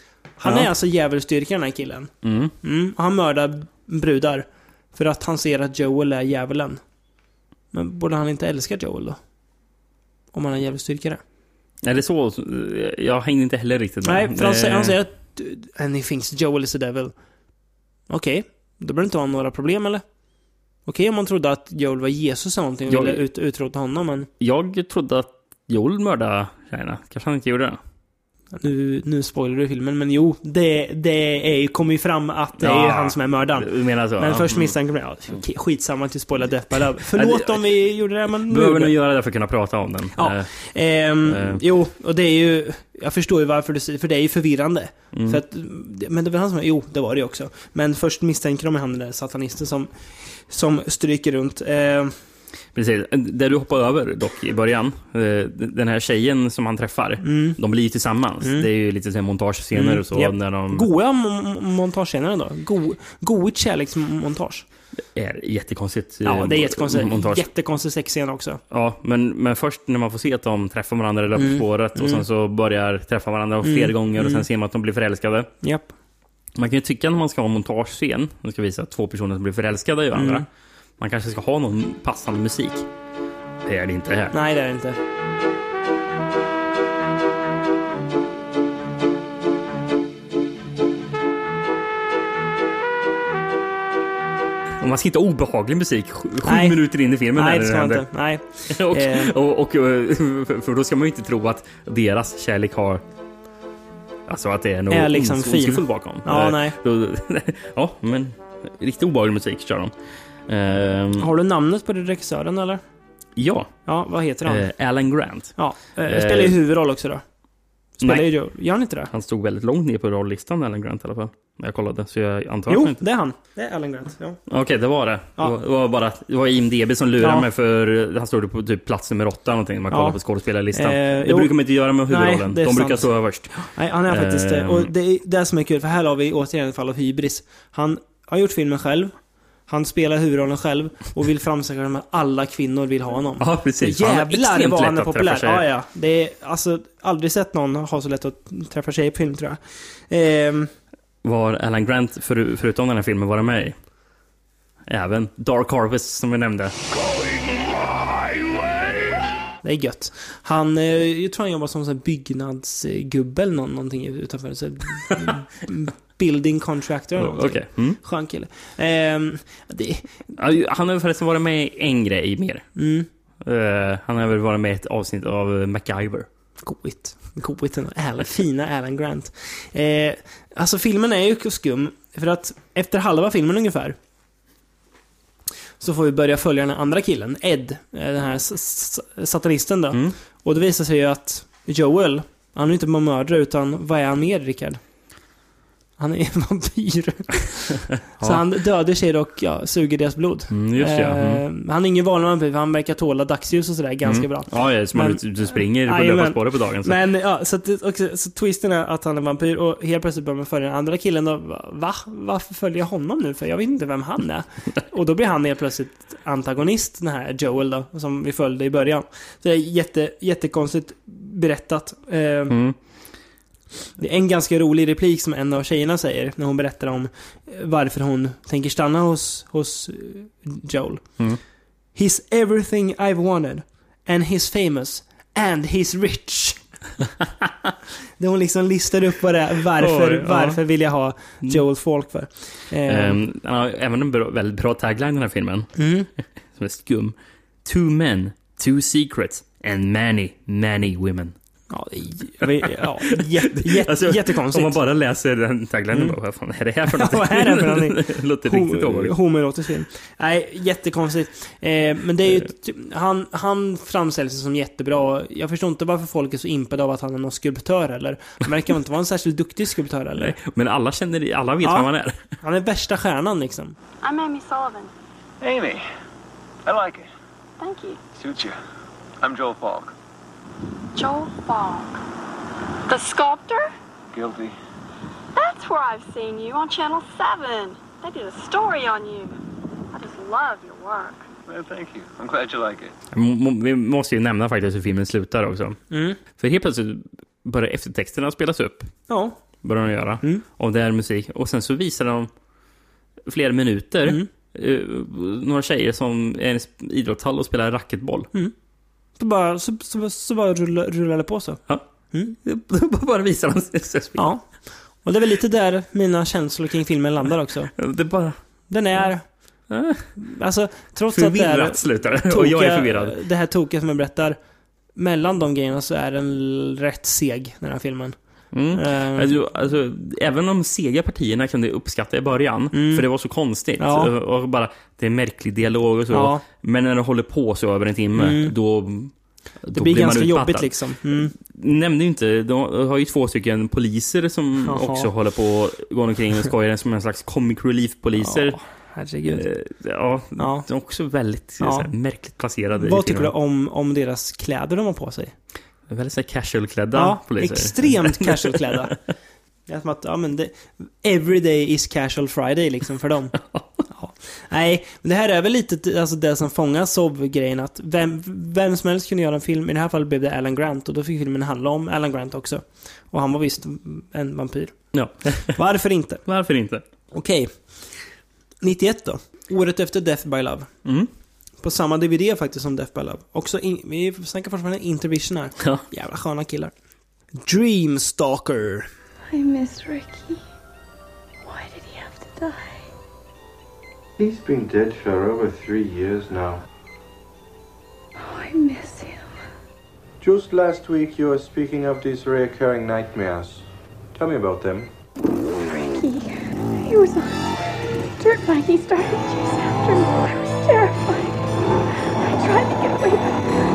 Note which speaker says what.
Speaker 1: Han
Speaker 2: Ja.
Speaker 1: är alltså djävulsdyrkaren den här killen.
Speaker 2: Mm.
Speaker 1: Mm, han mördar brudar. För att han ser att Joel är djävulen. Men borde han inte älska Joel då? Om han är djävulsdyrkare?
Speaker 2: Är det så? Jag hängde inte heller riktigt med.
Speaker 1: Nej, för han, säger, han säger att and he thinks Joel is the devil. Okej, då behöver det inte vara några problem eller? Okej om man trodde att Joel var Jesus eller någonting och
Speaker 2: Jag-
Speaker 1: ville ut, utrota honom, men
Speaker 2: Jag trodde att Joel mördade tjejerna. Kanske han inte gjorde det.
Speaker 1: Nu, nu spoilar du filmen. Men jo, det, det är, kommer ju fram att det är
Speaker 2: Ja.
Speaker 1: han som är mördaren.
Speaker 2: Du menar så?
Speaker 1: Men
Speaker 2: ja.
Speaker 1: först
Speaker 2: Mm.
Speaker 1: misstänker man, ja, skitsamma att vi spoilar Death by Love. Förlåt om vi gjorde det, men nu
Speaker 2: Behöver nog göra det för att kunna prata om den.
Speaker 1: Ja.
Speaker 2: Eh,
Speaker 1: Ehm,
Speaker 2: Eh.
Speaker 1: Jo, och det är ju... Jag förstår ju varför du säger, för det är ju förvirrande.
Speaker 2: Mm.
Speaker 1: För att, men det var han som... Jo, det var det ju också. Men först misstänker de han den där satanisten som, som stryker runt. Ehm,
Speaker 2: Precis. Det du hoppar över dock i början. eh, Den här tjejen som han träffar.
Speaker 1: mm.
Speaker 2: De blir ju tillsammans.
Speaker 1: Mm.
Speaker 2: Det är ju lite så montagescener
Speaker 1: Mm,
Speaker 2: och så.
Speaker 1: japp.
Speaker 2: När de
Speaker 1: Goa mo- montagescener då. Go, goigt kärleksmontage.
Speaker 2: är jättekonstigt. eh,
Speaker 1: Ja, det är jättekonstigt.
Speaker 2: Montage.
Speaker 1: Jättekonstig sexscen också.
Speaker 2: Ja, men, men först när man får se att de träffar varandra i
Speaker 1: Mm.
Speaker 2: löpspåret och
Speaker 1: Mm.
Speaker 2: sen så börjar träffa varandra
Speaker 1: Mm.
Speaker 2: flera gånger och
Speaker 1: Mm.
Speaker 2: sen ser man att de blir förälskade.
Speaker 1: Japp.
Speaker 2: Man kan ju tycka när man ska ha en montagescen, man ska visa två personer som blir förälskade i varandra. Man kanske ska ha någon passande musik. Det är det inte här.
Speaker 1: Nej, det är det inte.
Speaker 2: Och man ska inte ha obehaglig musik sju,
Speaker 1: Nej.
Speaker 2: minuter in i filmen.
Speaker 1: Nej, det ska man inte. Nej.
Speaker 2: och,
Speaker 1: Eh.
Speaker 2: och, och, för- för då ska man ju inte tro att deras kärlek har... Alltså att det är något
Speaker 1: Är liksom
Speaker 2: ondskefullt bakom.
Speaker 1: Ja,
Speaker 2: Eh,
Speaker 1: nej.
Speaker 2: Ja, men riktigt obehaglig musik kör de. Ehm,
Speaker 1: Har du namnet på regissören eller?
Speaker 2: ja,
Speaker 1: Ja, vad heter han?
Speaker 2: eh, Alan Grant.
Speaker 1: ja, eh,
Speaker 2: eh,
Speaker 1: spelar ju huvudroll också då. Spelar
Speaker 2: Nej.
Speaker 1: ju. Gör han inte det?
Speaker 2: Han stod väldigt långt ner på rollistan, Alan Grant i alla fall. När jag kollade, så jag antar att
Speaker 1: Jo,
Speaker 2: han inte...
Speaker 1: det är han. Det är Alan Grant. Ja.
Speaker 2: Okej, det var det.
Speaker 1: Ja.
Speaker 2: Det, var, bara det var IMDB som lurade
Speaker 1: Ja.
Speaker 2: mig för han stod på typ plats nummer åtta någonting när man
Speaker 1: Ja.
Speaker 2: kollar på skådespelarlistan.
Speaker 1: Eh,
Speaker 2: det
Speaker 1: jo.
Speaker 2: brukar man inte göra med
Speaker 1: Nej,
Speaker 2: huvudrollen.
Speaker 1: är
Speaker 2: De brukar
Speaker 1: sant.
Speaker 2: stå överst.
Speaker 1: Nej, han är faktiskt.
Speaker 2: Ehm.
Speaker 1: Och det är det som är kul, för här har vi återigen ett fall av hybris. Han har gjort filmen själv. Han spelar huvudrollen själv och vill framställa att alla kvinnor vill ha honom.
Speaker 2: Ja, precis. Är
Speaker 1: Jävlar vad han är populär. Ja, ja. Det är alltså aldrig sett någon ha så lätt att träffa tjejer på film tror jag. Ehm,
Speaker 2: Var Alan Grant, för, förutom den här filmen, var med i? Även Dark Harvest som vi nämnde.
Speaker 1: Det är gött. Han, eh, jag tror han jobbar som byggnadsgubbe eller någon, någonting utanför. Så, building contractor eller någonting.
Speaker 2: Okej. Mm.
Speaker 1: Skön kille. Ehm, det,
Speaker 2: Han har förresten varit med i en grej mer.
Speaker 1: mm,
Speaker 2: Eh, han har väl varit med i ett avsnitt av MacGyver.
Speaker 1: Coolt ändå. Alan, fina Alan Grant. Eh, alltså filmen är ju skum. För att efter halva filmen ungefär. Så får vi börja följa den andra killen, Ed. eh, Den här satanisten då.
Speaker 2: Mm.
Speaker 1: Och det visar sig ju att Joel, han är inte bara mördare utan vad är han mer Rickard? Han är en vampyr. Så han dödar tjejer och ja, suger deras blod.
Speaker 2: Mm, just det, ja. Mm.
Speaker 1: Eh, Han är ingen vanlig vampyr, för han verkar tåla dagsljus och sådär ganska
Speaker 2: Mm.
Speaker 1: bra.
Speaker 2: Ja, ja, man
Speaker 1: Men-
Speaker 2: du springer på löparspåret på dagen. Så.
Speaker 1: Men ja, så, att, också, så twisten är att han är vampyr och helt plötsligt börjar man följa den andra killen och va? Varför följer jag honom nu? För jag vet inte vem han är. och då blir han helt plötsligt antagonist, den här Joel då, som vi följde i början. Så det är jätte, jättekonstigt berättat. Eh,
Speaker 2: Mm.
Speaker 1: Det är en ganska rolig replik som en av tjejerna säger när hon berättar om eh, varför hon tänker stanna hos, hos eh, Joel.
Speaker 2: Mm.
Speaker 1: He's everything I've wanted. And he's famous. And he's rich. Där hon liksom listar upp vad det är. Varför,
Speaker 2: Oj, ja.
Speaker 1: varför vill jag ha Joel Falk för? Eh,
Speaker 2: har även en bra, väldigt bra tagline i den här filmen.
Speaker 1: mm.
Speaker 2: Som är skum. Two men, two secrets and many, many women.
Speaker 1: Ja, jag vet- ja, jätte, jätte,
Speaker 2: Alltså,
Speaker 1: jättekonstigt.
Speaker 2: Om man bara läser den taglinen,
Speaker 1: Mm.
Speaker 2: vad fan är det här för
Speaker 1: Ja,
Speaker 2: någonting?
Speaker 1: vad är det för någonting?
Speaker 2: låter riktigt obehagligt.
Speaker 1: Homoerotisk film. Nej, jättekonstigt. Eh, men det är ju... typ- Han, han framställs som jättebra. Jag förstår inte varför folk är så impade av att han är någon skulptör eller. Han verkar inte vara en särskilt duktig skulptör eller.
Speaker 2: Nej, Men alla känner, alla vet
Speaker 1: Ja.
Speaker 2: vem han är.
Speaker 1: Han är värsta stjärnan liksom.
Speaker 3: I'm Amy Sullivan.
Speaker 4: Amy, I like it.
Speaker 3: Thank you.
Speaker 4: Suits you. I'm Joel Falk.
Speaker 3: Joel Falk. The sculptor?
Speaker 4: Guilty.
Speaker 3: That's where I've seen you on Channel 7. They did a story on you. I just love your work.
Speaker 4: Well, thank you. I'm glad you like it.
Speaker 2: Vi måste ju nämna faktiskt hur filmen slutar också.
Speaker 1: Mm.
Speaker 2: För helt plötsligt börjar eftertexterna spelas upp.
Speaker 1: Ja.
Speaker 2: Börjar de göra.
Speaker 1: Mm.
Speaker 2: Och det är musik. Och sen så visar de flera minuter.
Speaker 1: Mm.
Speaker 2: eh, några tjejer som är i en idrottshall och spelar racketboll.
Speaker 1: Så bara, så, så, så bara rullar, rullar det på så.
Speaker 2: Ja.
Speaker 1: Mm.
Speaker 2: bara visar de sig.
Speaker 1: Ja. Och det är väl lite där mina känslor kring filmen landar också.
Speaker 2: Det bara...
Speaker 1: Den är...
Speaker 2: eh,
Speaker 1: Alltså, trots att det är...
Speaker 2: Förvirrat slutar det. Och jag är förvirrad.
Speaker 1: Det här tokiga som jag berättar. Mellan de grejerna så är den rätt seg, den här filmen.
Speaker 2: Mm.
Speaker 1: Eh,
Speaker 2: Alltså, alltså, även de sega partierna kunde jag uppskatta i början,
Speaker 1: Mm.
Speaker 2: för det var så konstigt.
Speaker 1: Ja.
Speaker 2: Och, bara, det är märklig dialog och så.
Speaker 1: Ja.
Speaker 2: Men när det håller på så över en timme,
Speaker 1: Mm.
Speaker 2: då,
Speaker 1: det blir
Speaker 2: man
Speaker 1: ganska
Speaker 2: utmattad.
Speaker 1: jobbigt liksom. Mm.
Speaker 2: Nämnde ju inte, de har ju två stycken poliser som
Speaker 1: Jaha.
Speaker 2: också håller på att gå omkring och skojar som en slags comic relief-poliser.
Speaker 1: Ja, herregud.
Speaker 2: Eh, Ja,
Speaker 1: Ja.
Speaker 2: de är också väldigt
Speaker 1: Ja.
Speaker 2: här, märkligt placerade.
Speaker 1: Vad tycker du om, om deras kläder de har på sig?
Speaker 2: Väldigt så casual-klädda
Speaker 1: Ja,
Speaker 2: poliser.
Speaker 1: extremt casual-klädda. Det är som att, ja men det, every day is casual friday liksom för dem. Ja. Nej, men det här är väl lite alltså det som fångar Sov-grejen att vem, vem som helst kunde göra en film. I det här fallet blev det Alan Grant och då fick filmen handla om Alan Grant också. Och han var visst en vampyr.
Speaker 2: Ja.
Speaker 1: Varför inte?
Speaker 2: Varför inte?
Speaker 1: Okej. 91 då. Året efter Death by Love.
Speaker 2: Mm.
Speaker 1: På samma DVD faktiskt som Death by Love. Också in, vi snackar fortfarande Intervision här.
Speaker 2: Ja.
Speaker 1: Jävla sköna killar. Dreamstalker.
Speaker 5: I miss Ricky. Why did he have to die?
Speaker 6: He's been dead for over three years now.
Speaker 5: I miss him.
Speaker 6: Just last week you were speaking of these reoccurring nightmares. Tell me about them.
Speaker 5: Ricky. He was on dirt bike. He started to chase after me. I was terrified.